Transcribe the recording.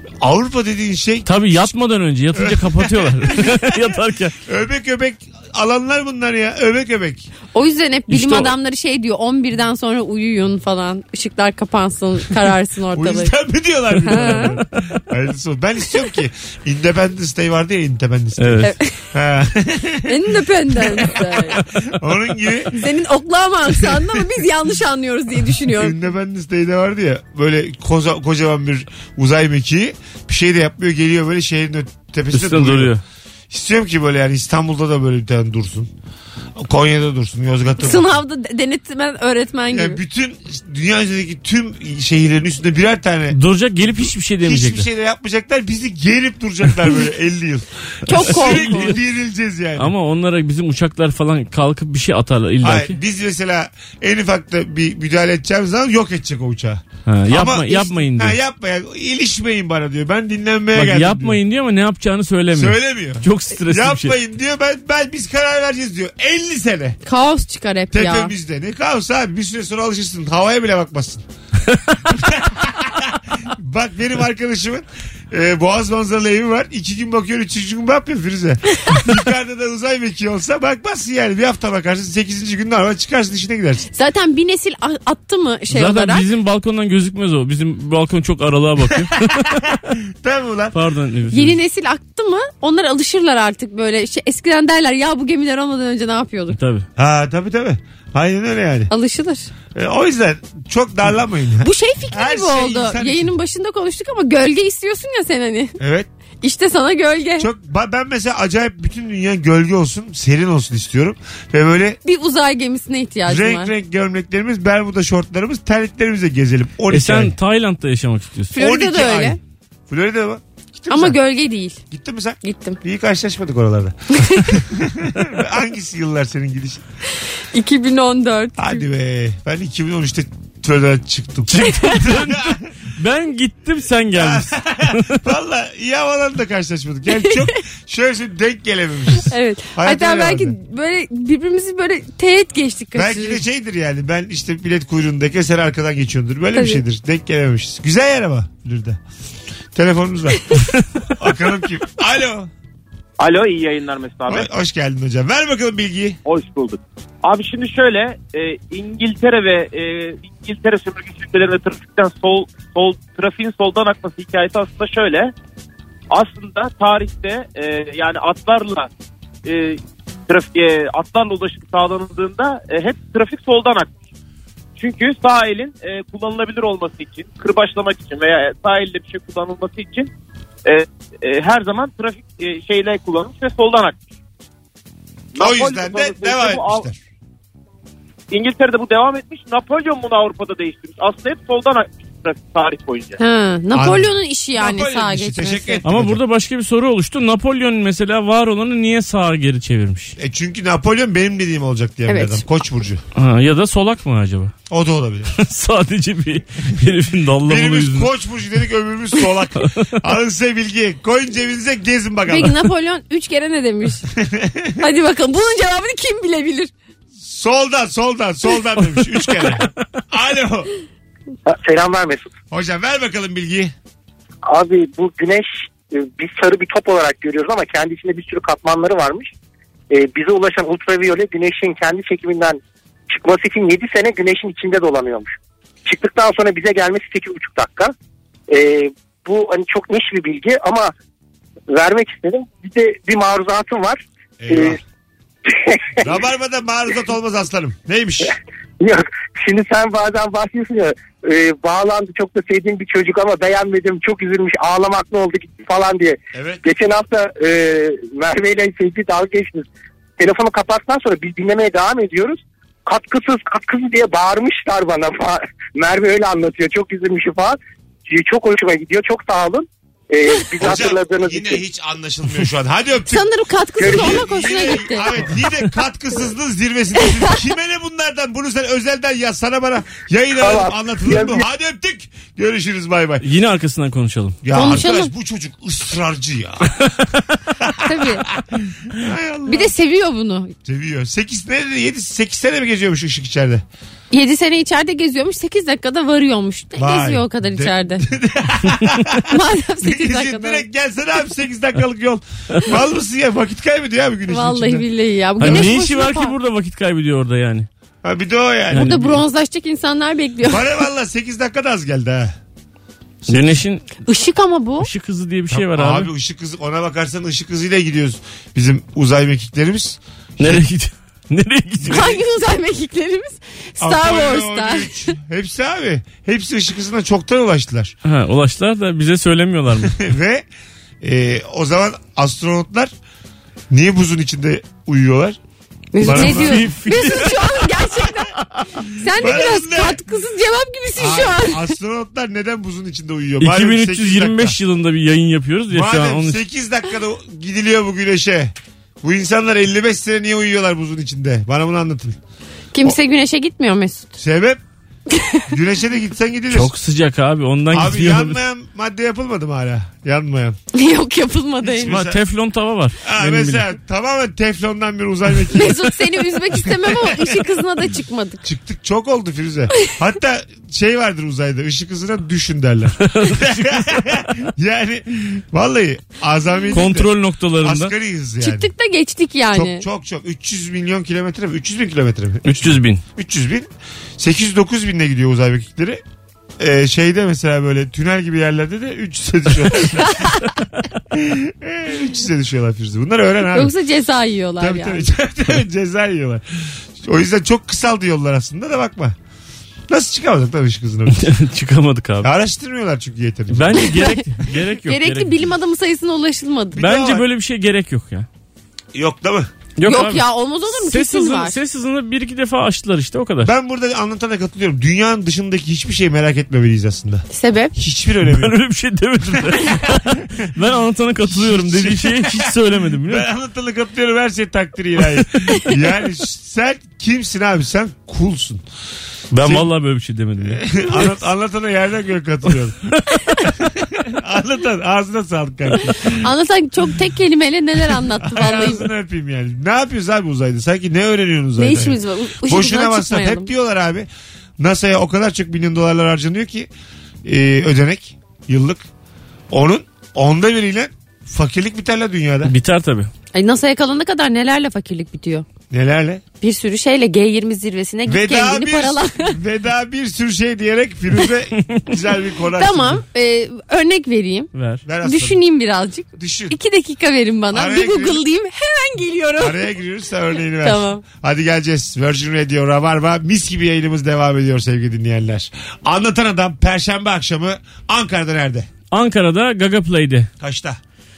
Avrupa dediğin şey Tabii yatmadan önce yatınca kapatıyorlar. Yatarken. öbek öbek alanlar bunlar ya. Övek övek. O yüzden hep bilim İşte o. adamları şey diyor 11'den sonra uyuyun falan. Işıklar kapansın, kararsın O ortalık. yüzden mi diyorlar? bilmiyorum. Hayırlısı olsun. ben istiyorum ki Independence Day vardı ya Independence Day. Evet. Ha, Independence. onun gibi Senin oklama aksanın ama biz yanlış anlıyoruz diye düşünüyorum. Independence Day'de vardı ya böyle koza, kocaman bir uzay mekiği bir şey de yapmıyor geliyor böyle şehrin ö- tepesinde Üstüne duruyor. duruyor. İstiyorum ki böyle yani İstanbul'da da böyle bir tane dursun. Konya'da dursun, Yozgat'ta dursun. Sınavda de- denetmen öğretmen gibi. Yani bütün dünya üzerindeki tüm şehirlerin üstünde birer tane Duracak gelip hiçbir şey demeyecekler. hiçbir şey de yapmayacaklar. Bizi gerip duracaklar böyle 50 yıl. Çok Şey korkunç. Sürekli dirileceğiz yani. Ama onlara bizim uçaklar falan kalkıp bir şey atarlar Hayır, illaki. biz mesela en ufakta bir müdahale edeceğimiz zaman yok edecek o uçağı. Ha, yapma, Ama- yapmayın Ha, diyor. yapma ya. İlişmeyin bana diyor. Ben dinlenmeye Bak geldim yapmayın diyor ama ne yapacağını diyor. söylemiyor. Söylemiyor. Çok stresli bir şey. Yapmayın diyor. Ben, ben biz karar vereceğiz diyor. 50 sene Kaos çıkar hep ya. tepemizde. Ne kaos abi. Bir süre sonra alışırsın. Havaya bile bakmazsın. Bak benim arkadaşımın e, Boğaz manzaralı evi var. İki gün bakıyor, üçüncü gün bakmıyor Firuze. Yukarıda da uzay mekiği olsa bakmazsın yani. Bir hafta bakarsın, sekizinci günde araba çıkarsın işine gidersin. Zaten bir nesil a- attı mı şey Zaten olarak? bizim balkondan gözükmez o. Bizim balkon çok aralığa bakıyor. Tamam mı lan? Pardon. Nefes. Yeni nesil aktı mı onlar alışırlar artık böyle. İşte eskiden derler ya bu gemiler olmadan önce ne yapıyorduk? Tabii. E Ha tabii tabii. Aynen öyle yani. Alışılır. E, o yüzden çok darlanmayın. ya. Bu şey fikri Her gibi şey oldu. insan Yayının başında konuştuk ama gölge istiyorsun ya sen hani. Evet. İşte sana gölge. Çok ba- ben mesela acayip bütün dünya gölge olsun, serin olsun istiyorum ve böyle Bir uzay gemisine ihtiyacım var. renk renk gömleklerimiz, bermuda şortlarımız, terliklerimizle gezelim. 12 E sen ay. Tayland'da yaşamak istiyorsun. Florida 12 da öyle. ay. Florida mı? Gittin mi Ama sen? gölge değil. Gittin mi sen? Gittim. İyi karşılaşmadık oralarda. Hangisi yıllar senin gidişin? 2014. Hadi be. Ben 2013'te Florida'dan çıktım. Çıktım. Ben gittim sen gelmişsin. Valla iyi havalarla da karşılaşmadık. Yani çok şöyle söyleyeyim denk gelememişiz. Evet. Hayat Hatta öyle belki herhalde. böyle birbirimizi böyle teğet geçtik Belki de kaçırırız. şeydir yani ben işte bilet kuyruğundaki sen arkadan geçiyordur. Böyle bir Tabii. şeydir. Denk gelememişiz. Güzel yer ama Lür'de. Telefonumuz var. bakalım kim? Alo. Alo iyi yayınlar Mesut abi. Ho- Hoş geldin hocam. Ver bakalım bilgiyi. Hoş bulduk. Abi şimdi şöyle e, İngiltere ve e, İngiltere sömürgesi ülkelerinde trafikten sol, sol trafiğin soldan akması hikayesi aslında şöyle. Aslında tarihte e, yani atlarla e, trafiğe atlarla ulaşım sağlanıldığında e, hep trafik soldan akmış. Çünkü sağ elin e, kullanılabilir olması için, kırbaçlamak için veya sağ elle bir şey kullanılması için e, e, her zaman trafik e, şeyle kullanılmış ve soldan akmış. O Napolyon yüzden de sonrasında devam işte bu Av- etmişler. İngiltere'de bu devam etmiş. Napolyon bunu Avrupa'da değiştirmiş. Aslında hep soldan akmış trafik tarih boyunca. Ha, Napolyon'un işi yani Napolyon sağa işi. geçmesi. Teşekkür ettim Ama hocam. burada başka bir soru oluştu. Napolyon mesela var olanı niye sağa geri çevirmiş? E çünkü Napolyon benim dediğim olacak diye Evet. bir adam. Koç burcu. Ha, ya da solak mı acaba? O da olabilir. Sadece bir herifin dallamalı Birimiz yüzünden. koç burcu dedik öbürümüz solak. Alın size bilgi. Koyun cebinize gezin bakalım. Peki Napolyon 3 kere ne demiş? Hadi bakalım bunun cevabını kim bilebilir? Soldan soldan soldan demiş. Üç kere. Alo. Selamlar Mesut. Hocam ver bakalım bilgiyi. Abi bu güneş e, biz sarı bir top olarak görüyoruz ama kendi içinde bir sürü katmanları varmış. E, bize ulaşan ultraviyole güneşin kendi çekiminden çıkması için 7 sene güneşin içinde dolanıyormuş. Çıktıktan sonra bize gelmesi 8,5 dakika. E, bu hani çok niş bir bilgi ama vermek istedim. Bir de bir maruzatım var. Eyvah. E, Rabarba'da maruzat olmaz aslanım. Neymiş? Yok şimdi sen bazen bahsediyorsun ya e, bağlandı çok da sevdiğim bir çocuk ama beğenmedim çok üzülmüş ağlamaklı oldu gitti falan diye. Evet. Geçen hafta e, Merve ile sevgili dalga geçtiniz. Telefonu kapattıktan sonra biz dinlemeye devam ediyoruz. Katkısız katkısız diye bağırmışlar bana. falan. Merve öyle anlatıyor çok üzülmüşüm falan. Şey, Çok hoşuma gidiyor çok sağ olun. E, bizi Hocam hatırladığınız yine için. hiç anlaşılmıyor şu an. Hadi öptük. Sanırım katkısız Görüşürüz. olmak hoşuna Yine- gitti. Evet yine katkısızlığın zirvesindesiniz. Kime ne bunlardan? Bunu sen özelden yaz sana bana. Yayın Tamam. alalım anlatılır mı? Yazın. Hadi öptük. Görüşürüz bay bay. Yine arkasından konuşalım. Ya Konuşalım. arkadaş bu çocuk ısrarcı ya. Tabii. Hay Allah. Bir de seviyor bunu. Seviyor. 8 ne dedi? 7 8 sene mi geziyormuş ışık içeride? 7 sene içeride geziyormuş 8 dakikada varıyormuş. Ne Vay. geziyor o kadar De- içeride? Madem 8 Birisi dakikada. direkt gelsene abi 8 dakikalık yol. Mal mısın ya vakit kaybediyor abi güneşin Vallahi içinde. billahi ya. Bu Hani güneş ne işi boşuna var ki falan. burada vakit kaybediyor orada yani. Ha bir de o yani. Burada bronzlaşacak insanlar bekliyor. Bana valla 8 dakika da az geldi ha. Şey- Güneşin Işık ama bu. ışık hızı diye bir şey var abi. ışık hızı ona bakarsan ışık hızıyla gidiyoruz bizim uzay mekiklerimiz. Nereye gidiyor? Nereye gidiyor? Hangi uzay mekiklerimiz? Star Apollo Wars'ta. 13. Hepsi abi. Hepsi ışık hızına çoktan ulaştılar. Ha, ulaştılar da bize söylemiyorlar mı? Ve e, o zaman astronotlar niye buzun içinde uyuyorlar? Mesut Bana ne bak. diyor? Fif. Mesut şu an gerçekten. Sen de Bana biraz ne? katkısız cevap gibisin şu an. Abi, astronotlar neden buzun içinde uyuyor? Malum 2325 yılında bir yayın yapıyoruz ya dakika. şu an. şey Madem şey- Onun... 8 dakikada gidiliyor bu güneşe. Bu insanlar 55 sene niye uyuyorlar buzun içinde? Bana bunu anlatın. Kimse güneşe gitmiyor Mesut. Sebep? güneşe de gitsen gidilir. Çok sıcak abi ondan Abi gidiyor. olabilir. yanmayan madde yapılmadı mı hala? Yanmayan. Yok yapılmadı henüz. Ama teflon tava var. şey. Ha, Benim mesela bildiğim. tamamen teflondan bir uzay mekiği. Mesut seni üzmek istemem ama ışık hızına da çıkmadık. Çıktık çok oldu Firuze. Hatta şey vardır uzayda ışık hızına düşün derler. yani vallahi azami değil de Kontrol noktalarında. asgari hız yani. Çıktık hani. da geçtik yani. Çok çok çok. 300 milyon kilometre mi? 300 bin kilometre mi? 300 bin. 300 bin. 800-9 binle gidiyor uzay mekikleri. Ee, şeyde mesela böyle tünel gibi yerlerde de 300'e düşüyorlar. Ee, 300'e düşüyorlar Firuze. Bunları öğren abi. Yoksa ceza yiyorlar Tabii, yani. tabii, tabii, tabii. ceza yiyorlar. O yüzden çok kısaldı yollar aslında da bakma. Nasıl çıkamayacak tabii ışık hızına? Çıkamadık abi. Araştırmıyorlar çünkü yeterince. Bence gerek gerek yok. Gerekli gerek- bilim adamı sayısına ulaşılmadı. Bir daha Bence var. böyle bir şey gerek yok ya. Yok değil mi? Yok, Yok abi. ya olmaz olur mu? Ses Kesin hızını, var. ses hızını bir iki defa aştılar işte o kadar. Ben burada anlatana katılıyorum. Dünyanın dışındaki hiçbir şey merak etmemeliyiz aslında. Sebep? Hiçbir önemi Ben yok. öyle bir şey demedim. de. ben anlatana katılıyorum dediği şeyi hiç söylemedim biliyor musun? Ben anlatana katılıyorum her şey takdiri ilahi. yani sen kimsin abi? Sen kulsun. Ben Sen- vallahi böyle bir şey demedim ya. Anlat, anlatana yerden göğe katılıyorum. Anlatan ağzına sağlık kanka. Anlatan çok tek kelimeyle neler anlattı vallahi. Ağzını öpeyim yani. Ne yapıyoruz abi uzayda? Sanki ne öğreniyorsunuz uzayda? ne işimiz var? Işık Boşuna hızına masraf. çıkmayalım. Hep diyorlar abi. NASA'ya o kadar çok milyon dolarlar harcanıyor ki e, ödenek yıllık. Onun onda biriyle fakirlik biterler dünyada. Biter tabii. Ay NASA yakalana kadar nelerle fakirlik bitiyor. Nelerle? Bir sürü şeyle G20 zirvesine git Veda kendini bir, parala. veda bir sürü şey diyerek Firuze güzel bir konu açtı. tamam e, örnek vereyim. Ver. Ver aslanım. Düşüneyim birazcık. Düşün. İki dakika verin bana. Araya bir girelim. google'layayım hemen geliyorum. Araya giriyoruz sen örneğini ver. Tamam. Hadi geleceğiz. Virgin Radio Rabarba mis gibi yayınımız devam ediyor sevgili dinleyenler. Anlatan Adam Perşembe akşamı Ankara'da nerede? Ankara'da Gaga Play'de. Kaçta?